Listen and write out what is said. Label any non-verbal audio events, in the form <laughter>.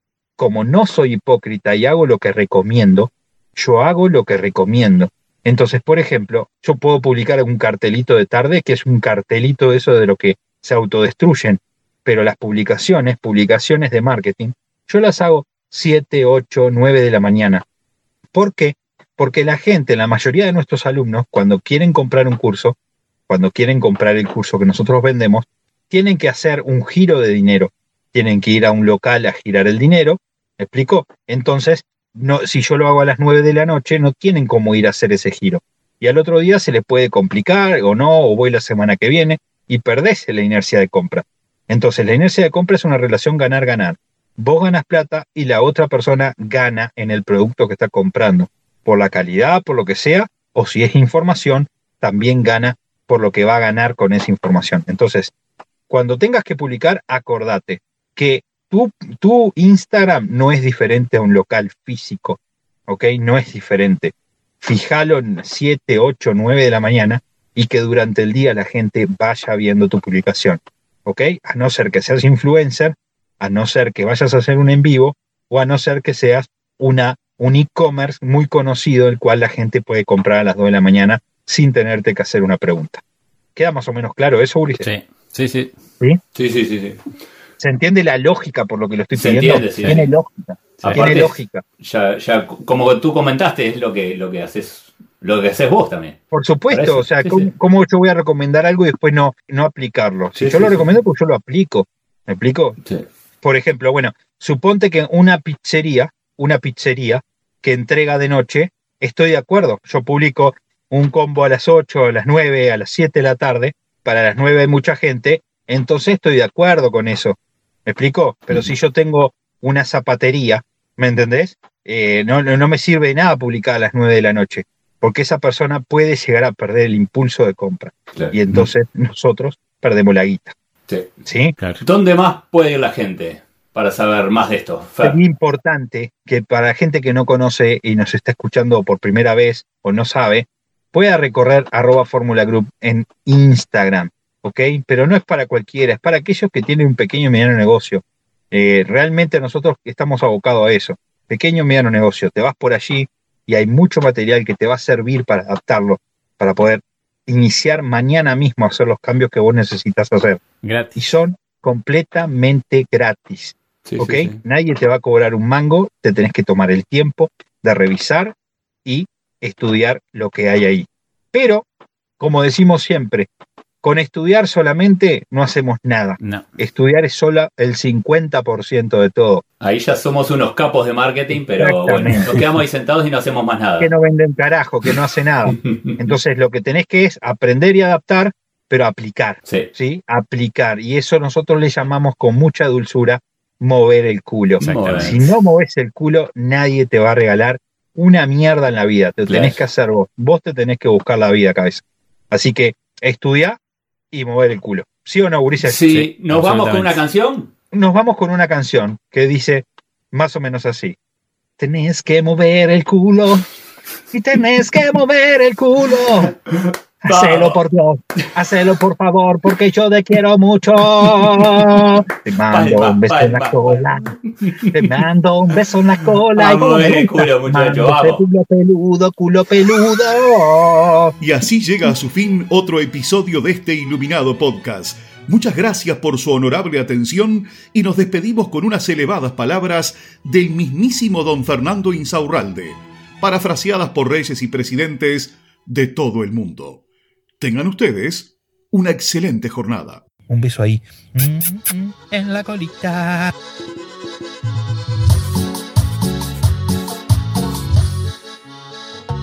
como no soy hipócrita y hago lo que recomiendo, yo hago lo que recomiendo. Entonces, por ejemplo, yo puedo publicar un cartelito de tarde, que es un cartelito de eso de lo que se autodestruyen, pero las publicaciones, publicaciones de marketing, yo las hago 7, 8, 9 de la mañana. ¿Por qué? Porque la gente, la mayoría de nuestros alumnos, cuando quieren comprar un curso, cuando quieren comprar el curso que nosotros vendemos, tienen que hacer un giro de dinero. Tienen que ir a un local a girar el dinero. ¿Me explico? Entonces, si yo lo hago a las 9 de la noche, no tienen cómo ir a hacer ese giro. Y al otro día se les puede complicar o no, o voy la semana que viene y perdés la inercia de compra. Entonces, la inercia de compra es una relación ganar-ganar. Vos ganas plata y la otra persona gana en el producto que está comprando, por la calidad, por lo que sea, o si es información, también gana por lo que va a ganar con esa información. Entonces, cuando tengas que publicar, acordate que tu, Instagram no es diferente a un local físico, ¿ok? No es diferente. Fíjalo en 7, 8, 9 de la mañana y que durante el día la gente vaya viendo tu publicación, ¿ok? A no ser que seas influencer, a no ser que vayas a hacer un en vivo o a no ser que seas una, un e-commerce muy conocido, el cual la gente puede comprar a las 2 de la mañana sin tenerte que hacer una pregunta. ¿Queda más o menos claro eso, Ulises? Sí, sí, sí. ¿Sí? Sí, sí, sí, se entiende la lógica por lo que lo estoy pidiendo. Tiene lógica. tiene lógica. Ya, ya, como tú comentaste, es lo que, lo que haces. Lo que haces vos también. Por supuesto, o sea, ¿cómo, yo voy a recomendar algo y después no, no aplicarlo? Si yo lo recomiendo, pues yo lo aplico. ¿Me explico? Por ejemplo, bueno, suponte que una pizzería, una pizzería que entrega de noche, estoy de acuerdo. Yo publico un combo a las 8, a las 9, a las 7 de la tarde. Para las 9 hay mucha gente, entonces estoy de acuerdo con eso. ¿Me explico? Pero si yo tengo una zapatería, ¿me entendés? Eh, no, no, me sirve de nada publicar a las 9 de la noche, porque esa persona puede llegar a perder el impulso de compra. Y entonces nosotros perdemos la guita. Sí. ¿Dónde más puede ir la gente para saber más de esto? Es muy importante que para la gente que no conoce y nos está escuchando por primera vez o no sabe, pueda recorrer arroba Fórmula Group en Instagram. ¿ok? Pero no es para cualquiera, es para aquellos que tienen un pequeño y mediano negocio. Eh, realmente nosotros estamos abocados a eso. Pequeño y mediano negocio. Te vas por allí y hay mucho material que te va a servir para adaptarlo, para poder iniciar mañana mismo a hacer los cambios que vos necesitas hacer. Gratis. Y son completamente gratis. ¿Ok? Nadie te va a cobrar un mango, te tenés que tomar el tiempo de revisar y estudiar lo que hay ahí. Pero, como decimos siempre, con estudiar solamente no hacemos nada. Estudiar es solo el 50% de todo. Ahí ya somos unos capos de marketing, pero bueno, nos quedamos ahí sentados y no hacemos más nada. Que no venden carajo, que no hace nada. <laughs> Entonces lo que tenés que es aprender y adaptar, pero aplicar. Sí. Aplicar. Y eso nosotros le llamamos con mucha dulzura mover el culo. Si no moves el culo, nadie te va a regalar una mierda en la vida. Te Claro. tenés que hacer vos. Vos te tenés que buscar la vida, cabeza. Así que estudia y mover el culo. ¿Sí o no, Gurises? Sí, Sí, nos vamos con una canción. Nos vamos con una canción que dice más o menos así. Tenés que mover el culo. Y tenés que mover el culo. <laughs> Hacelo por Dios, hacelo por favor, porque yo te quiero mucho. <laughs> Te mando un beso en la <laughs> cola. Te mando un beso en la cola. Vamos, y me culo, muchacho, vamos. Culo peludo, culo peludo. Y así llega a su fin otro episodio de este iluminado podcast. Muchas gracias por su honorable atención y nos despedimos con unas elevadas palabras del mismísimo don Fernando Insaurralde, parafraseadas por reyes y presidentes de todo el mundo. Tengan ustedes una excelente jornada. Un beso ahí. en la colita.